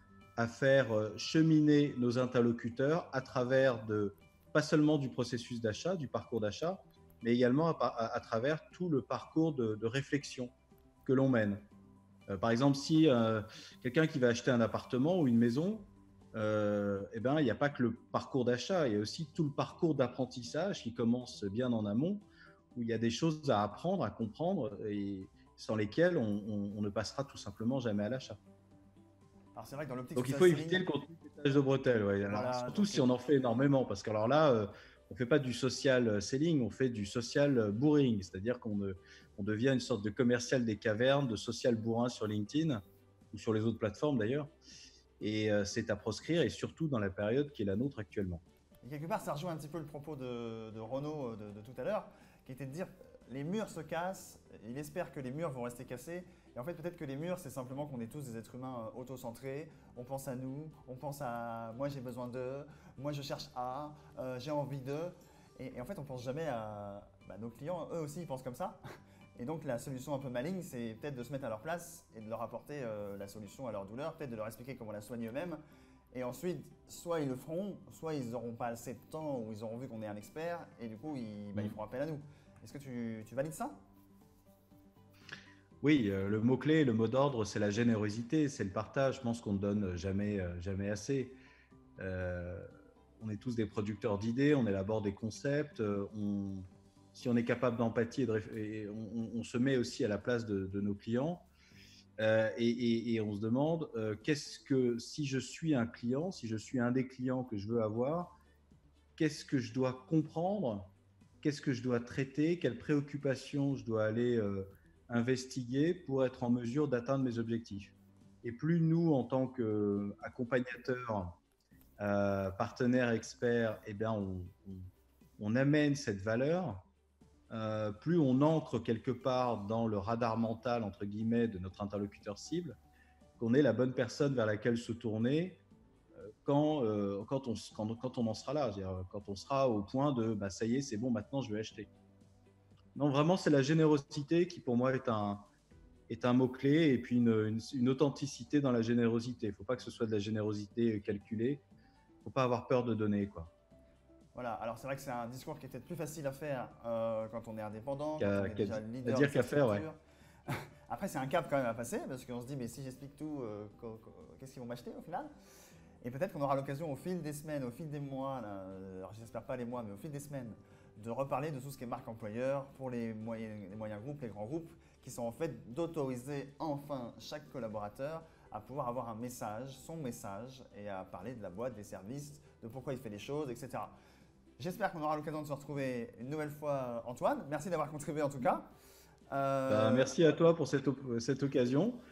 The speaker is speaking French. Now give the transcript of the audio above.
à faire euh, cheminer nos interlocuteurs à travers de, pas seulement du processus d'achat, du parcours d'achat, mais également à, à, travers tout le parcours de, de réflexion que l'on mène. Euh, par exemple, si euh, quelqu'un qui va acheter un appartement ou une maison, euh, eh ben, il n'y a pas que le parcours d'achat, il y a aussi tout le parcours d'apprentissage qui commence bien en amont, où il y a des choses à apprendre, à comprendre, et sans lesquelles on, ne passera tout simplement jamais à l'achat. Donc il faut éviter le contenu de bretelles, surtout si on en fait énormément, parce que alors là, on fait pas du social selling, on fait du social boring, c'est-à-dire qu'on on devient une sorte de commercial des cavernes, de social bourrin sur LinkedIn ou sur les autres plateformes d'ailleurs. Et euh, c'est à proscrire, et surtout dans la période qui est la nôtre actuellement. Et quelque part, ça rejoint un petit peu le propos de, Renaud euh, de, tout à l'heure, qui était de dire les murs se cassent, il espère que les murs vont rester cassés. Et en fait, peut-être que les murs, c'est simplement qu'on est tous des êtres humains euh, autocentrés. On pense à nous, on pense à moi j'ai besoin d'eux, moi je cherche à, j'ai envie d'eux. Et, en fait, on pense jamais à bah, nos clients, eux aussi ils pensent comme ça. Et donc la solution un peu maligne, c'est peut-être de se mettre à leur place et de leur apporter euh, la solution à leur douleur, peut-être de leur expliquer comment la soigner eux-mêmes. Et ensuite, soit ils le feront, soit ils n'auront pas assez de temps ou ils auront vu qu'on est un expert et du coup, ils, bah, ils mm. feront appel à nous. Est-ce que tu, tu, valides ça? Oui, euh, le mot-clé, le mot d'ordre, c'est la générosité, c'est le partage. Je pense qu'on ne donne jamais, euh, jamais assez. on est tous des producteurs d'idées, on élabore des concepts, on si on est capable d'empathie et, on, se met aussi à la place de, nos clients euh, et, on se demande euh, qu'est-ce que si je suis un client, si je suis un des clients que je veux avoir, qu'est-ce que je dois comprendre, qu'est-ce que je dois traiter, quelles préoccupations je dois aller euh, investiguer pour être en mesure d'atteindre mes objectifs? Et plus nous, en tant qu'accompagnateurs, partenaires, experts, eh bien, on amène cette valeur, euh, plus on ancre quelque part dans le radar mental, entre guillemets, de notre interlocuteur cible, qu'on est la bonne personne vers laquelle se tourner euh, quand, euh, quand, on, quand, on en sera là, quand on sera au point de bah, ça y est, c'est bon, maintenant je vais acheter. Non, vraiment, c'est la générosité qui pour moi est un, est un mot-clé et puis une, une, authenticité dans la générosité. Il ne faut pas que ce soit de la générosité calculée. Il ne faut pas avoir peur de donner. quoi. Voilà, alors c'est vrai que c'est un discours qui est peut-être plus facile à faire euh, quand on est indépendant, quand on est déjà leader. Dire qu'à faire, ouais. Après, c'est un cap quand même à passer parce qu'on se dit, mais si j'explique tout, euh, qu'est-ce qu'ils vont m'acheter au final? Et peut-être qu'on aura l'occasion au fil des semaines, au fil des mois, là, alors j'espère pas les mois, mais au fil des semaines, de reparler de tout ce qui est marque employeur pour les moyens, les moyens groupes, les grands groupes, qui sont en fait d'autoriser enfin chaque collaborateur à pouvoir avoir un message, son message, et à parler de la boîte, des services, de pourquoi il fait les choses, etc. J'espère qu'on aura l'occasion de se retrouver une nouvelle fois, Antoine. Merci d'avoir contribué en tout cas. Euh, bah, merci à toi pour cette, cette occasion.